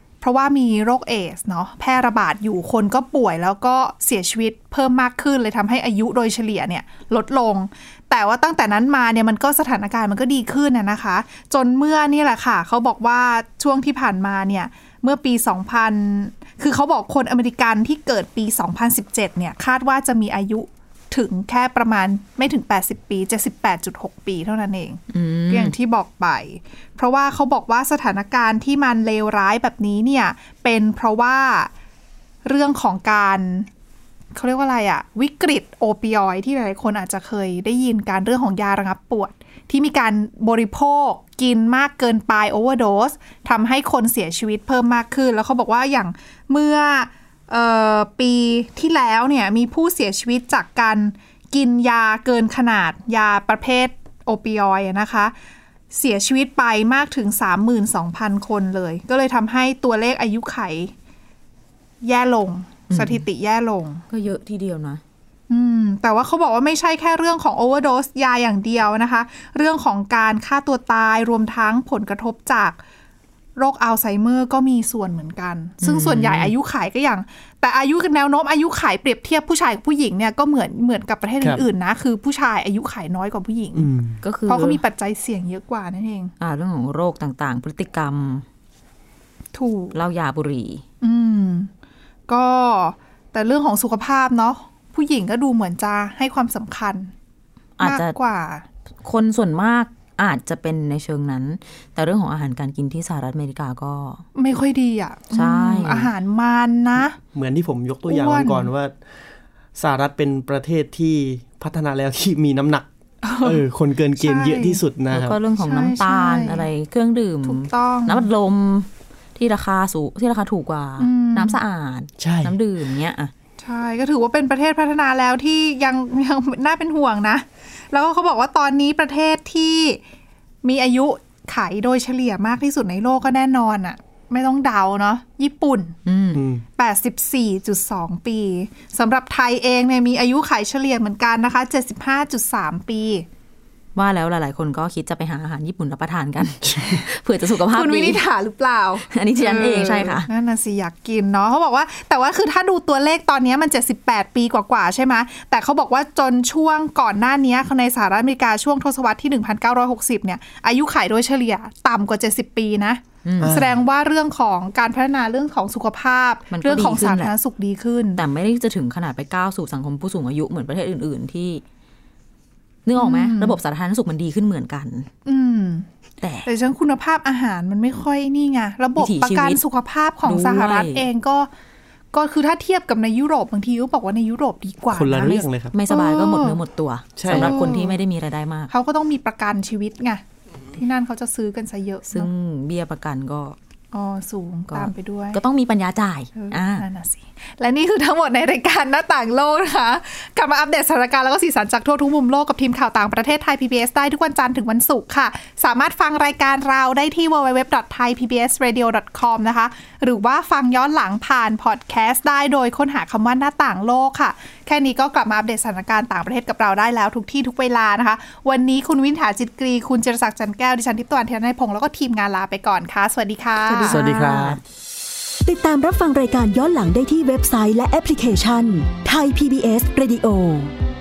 เพราะว่ามีโรคเอสเนาะแพร่ระบาดอยู่คนก็ป่วยแล้วก็เสียชีวิตเพิ่มมากขึ้นเลยทำให้อายุโดยเฉลี่ยเนี่ยลดลง แต่ว่าตั้งแต่นั้นมาเนี่ยมันก็สถานการณ์มันก็ดีขึ้นนะนะคะ จนเมื่อนี่แหละค่ะ เขาบอกว่าช่วงที่ผ่านมาเนี่ยเมื่อปี 2000 คือเขาบอกคนอเมริกันที่เกิดปี 2017เนี่ยคาดว่าจะมีอายุถึงแค่ประมาณไม่ถึง 80 ปี 78.6 ปีเท่านั้นเอง ก็อย่างที่บอกไป เพราะว่าเขาบอกว่าสถานการณ์ที่มันเลวร้ายแบบนี้เนี่ย เป็นเพราะว่าเรื่องของการเขาเรียกว่าอะไรอะวิกฤตโอปิออยด์ที่หลายๆคนอาจจะเคยได้ยินการเรื่องของยาระงับปวด ที่มีการบริโภคกินมากเกินไปโอเวอร์ e สทำให้คนเสียชีวิตเพิ่มมากขึ้น แล้วเขาบอกว่าอย่างเมื่อเออปีที่แล้วเนี่ยมีผู้เสียชีวิตจากการกินยาเกินขนาดยาประเภทโอปิออยด์อะนะคะ เสียชีวิตไปมากถึง 32,000 คนเลย ก็เลยทำให้ตัวเลขอายุไข แย่ลง สถิติแย่ลง ก็เยอะทีเดียวนะ อืม แต่ว่าเขาบอกว่าไม่ใช่แค่เรื่องของโอเวอร์ e สยาอย่างเดียวนะคะ เรื่องของการฆ่าตัวตายรวมทั้งผลกระทบจากโรคอัลไซเมอร์ก็มีส่วนเหมือนกัน ซึ่งส่วนใหญ่อายุไขก็อย่าง แต่อายุแนวโน้มอายุไขเปรียบเทียบผู้ชายกับผู้หญิงเนี่ยก็เหมือนเหมือนกับประเทศ ครับ อื่นๆนะคือผู้ชายอายุไขน้อยกว่าผู้หญิง อืม ก็คือ เพราะเขามีปัจจัยเสี่ยงเยอะกว่านั่นเอง อ่าเรื่องของโรคต่างๆ พฤติกรรม ถูก เหล้ายาบุหรี่ อืม ก็แต่เรื่องของสุขภาพเนาะผู้หญิงก็ดูเหมือนจะให้ความสำคัญ อาจ มา จะ กกว่า คนส่วนมากอาจจะเป็นในเชิงนั้น แต่เรื่องของอาหารการกินที่สหรัฐอเมริกาก็ ไม่ค่อยดีอ่ะอใช่ืมอาหารมันนะ เหมือนที่ผมยกตัวอย่าง อ้วน วันก่อนว่าสหรัฐเป็นประเทศที่พัฒนาแล้ว ที่มีน้ำหนักเออคนเกินเกณฑ์เยอะที่สุดนะ แล้ว ครับ ก็เรื่องของ ใช่ น้ำตาล ใช่ อะไรเครื่องดื่ม ถูกต้อง น้ำอัดลมที่ราคาสูงที่ราคาถูกกว่า อืม น้ำสะอาด ใช่ น้ำดื่มเนี้ยอ่ะ ใช่ก็ถือว่าเป็นประเทศพัฒนาแล้วที่ยัง ยังน่าเป็นห่วงนะ แล้วก็เขาบอกว่าตอนนี้ประเทศที่มีอายุไขโดยเฉลี่ยมากที่สุดในโลกก็แน่นอนอ่ะ ไม่ต้องเดาเนาะญี่ปุ่น อืม อืม 84.2 ปีสำหรับไทยเองเนี่ยมีอายุไขเฉลี่ยเหมือนกันนะคะ 75.3 ปี ว่าแล้วหลายๆ คนก็คิดจะไปหาอาหารญี่ปุ่นรับประทานกัน เผื่อจะสุขภาพ คุณวิ ดี นิษฐาหรือเปล่า อันนี้ดิฉันเองใช่ค่ะ นั่นน่ะสิอยากกินเนาะเขาบอกว่าแต่ว่าคือถ้าดูตัวเลขตอนนี้มัน 78 ปีกว่าๆใช่ไหมแต่เขาบอกว่าจนช่วงก่อนหน้านี้ในสหรัฐอเมริกาช่วงทศวรรษที่ 1960 เนี่ยอายุไขโดยเฉลี่ยต่ำกว่า 70 ปีนะ อืม แสดงว่าเรื่องของการพัฒนาเรื่องของสุขภาพ มันก็ เรื่องของ ดีขึ้ สาน แหละ ธารณสุขดีขึ้น แต่ไม่ได้จะถึงขนาดไปก้าวสู่สังคมผู้สูงอายุเหมือนประเทศอื่น ๆ ที่นึกออกไหมระบบสาธารณสุขมันดีขึ้นเหมือนกัน อืม แต่ แต่ฉันคุณภาพอาหารมันไม่ค่อยนี่ไง ระบบ วิถี ประ ชีวิต กันสุขภาพของ ด้วย สหรัฐเองก็ ก็คือถ้าเทียบกับในยุโรปบางทีก็บอกว่าในยุโรปดีกว่า คนละ นะ เรื่องเลยครับ ไม่สบายก็หมดเนื้อหมดตัว ใช่ สำหรับคนที่ไม่ได้มีรายได้มาก เขาก็ต้องมีประกันชีวิตไงที่นั่นเขาจะซื้อกันซะเยอะ ซึ่ง เนอะ เบี้ยประกันก็ อ๋อสูง ก็ ตามไปด้วย ก็ต้องมีปัญญาจ่าย เออ อ่า นั่นน่ะสิ และนี่คือทั้งหมดในรายการหน้าต่างโลกนะคะ กลับมาอัปเดตสถานการณ์แล้วก็สีสันจากทั่วทุกมุมโลกกับทีมข่าวต่างประเทศไทย PBS ได้ทุกวันจันทร์ถึงวันศุกร์ค่ะ สามารถฟังรายการเราได้ที่ www.thaipbsradio.com นะคะ หรือว่าฟังย้อนหลังผ่านพอดแคสต์ได้โดยค้นหาคำว่าหน้าต่างโลกค่ะ แค่นี้ก็กลับมาอัปเดตสถานการณ์ต่างประเทศกับเราได้แล้วทุกที่ทุกเวลานะคะ วันนี้คุณวินถาจิตกรี คุณจิรศักดิ์จันทร์แก้ว ดิฉันทิพย์ตะวันเทียนนายพงศ์แล้วก็ทีมงานลาไปก่อนค่ะ สวัสดีค่ะ สวัสดีครับ ติดตามรับฟังรายการย้อนหลังได้ที่เว็บไซต์และแอปพลิเคชันไทย PBS Radio